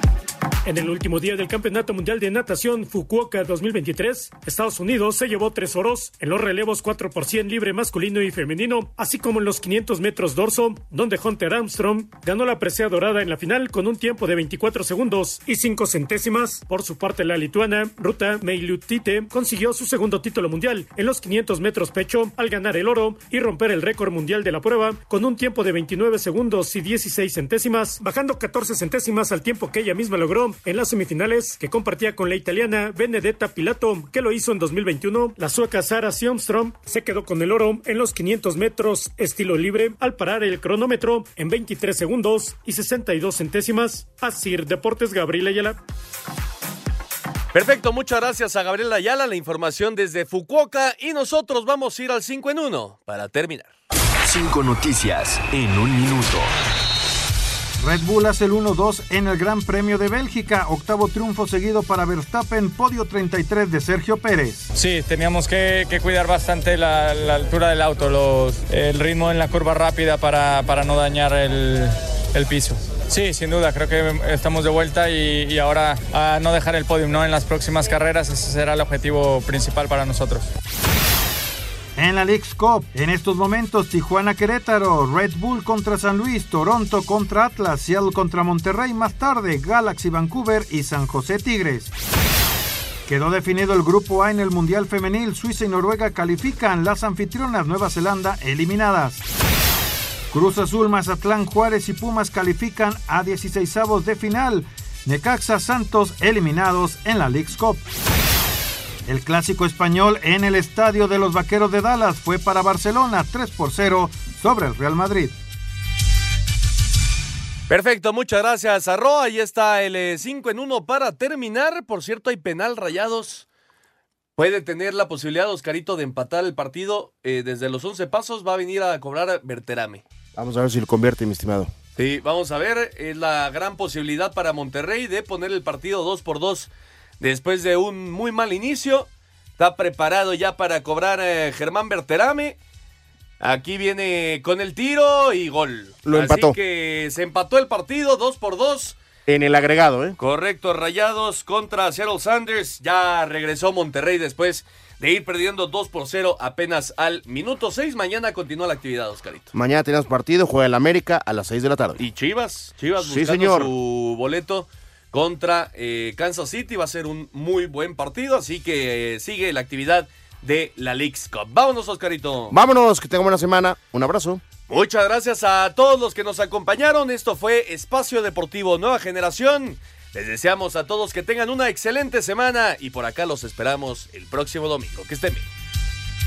En el último día del Campeonato Mundial de Natación Fukuoka 2023, Estados Unidos se llevó tres oros en los relevos 4 por 100 libre masculino y femenino, así como en los 500 metros dorso, donde Hunter Armstrong ganó la presea dorada en la final con un tiempo de 24 segundos y 5 centésimas. Por su parte, la lituana Ruta Meilutite consiguió su segundo título mundial en los 500 metros pecho al ganar el oro y romper el récord mundial de la prueba con un tiempo de 29 segundos y 16 centésimas, bajando 14 centésimas al tiempo que ella misma logró en las semifinales que compartía con la italiana Benedetta Pilato, que lo hizo en 2021. La sueca Sara Sionstrom se quedó con el oro en los 500 metros estilo libre al parar el cronómetro en 23 segundos y 62 centésimas. Así Deportes Gabriel Ayala. Perfecto, muchas gracias a Gabriel Ayala, la información desde Fukuoka y nosotros vamos a ir al 5 en 1 para terminar. Cinco noticias en un minuto. Red Bull hace el 1-2 en el Gran Premio de Bélgica, octavo triunfo seguido para Verstappen, podio 33 de Sergio Pérez. Sí, teníamos que, cuidar bastante la, altura del auto, el ritmo en la curva rápida para, no dañar el, piso. Sí, sin duda, creo que estamos de vuelta y, ahora no dejar el podio ¿no? en las próximas carreras, ese será el objetivo principal para nosotros. En la League's Cup, en estos momentos Tijuana Querétaro, Red Bull contra San Luis, Toronto contra Atlas, Seattle contra Monterrey, más tarde Galaxy Vancouver y San José Tigres. Quedó definido el grupo A en el Mundial Femenil, Suiza y Noruega califican, las anfitrionas Nueva Zelanda eliminadas. Cruz Azul, Mazatlán, Juárez y Pumas califican a 16avos de final. Necaxa Santos eliminados en la League's Cup. El clásico español en el estadio de los Vaqueros de Dallas fue para Barcelona 3 por 0 sobre el Real Madrid. Perfecto, muchas gracias a Ro. Ahí está el 5 en 1 para terminar. Por cierto, hay penal rayados. Puede tener la posibilidad, Oscarito, de empatar el partido. Eh, desde los 11 pasos va a venir a cobrar Berterame. Vamos a ver si lo convierte, mi estimado. Sí, vamos a ver. Es la gran posibilidad para Monterrey de poner el partido 2 por 2 después de un muy mal inicio. Está preparado ya para cobrar eh, Germán Berterame. Aquí viene con el tiro y gol. Lo Así empató. que se empató el partido, 2 por 2. En el agregado, ¿eh? Correcto, Rayados contra Seattle Sanders. Ya regresó Monterrey después de ir perdiendo 2 por 0 apenas al minuto 6. Mañana continúa la actividad, Oscarito. Mañana tenemos partido, juega el América a las 6 de la tarde. Y Chivas, Chivas Sí, señor. su boleto contra eh, Kansas City. Va a ser un muy buen partido, así que eh, sigue la actividad de la League's Cup. Vámonos, Oscarito. Vámonos, que tengan buena semana. Un abrazo. Muchas gracias a todos los que nos acompañaron. Esto fue Espacio Deportivo Nueva Generación. Les deseamos a todos que tengan una excelente semana y por acá los esperamos el próximo domingo. Que estén bien.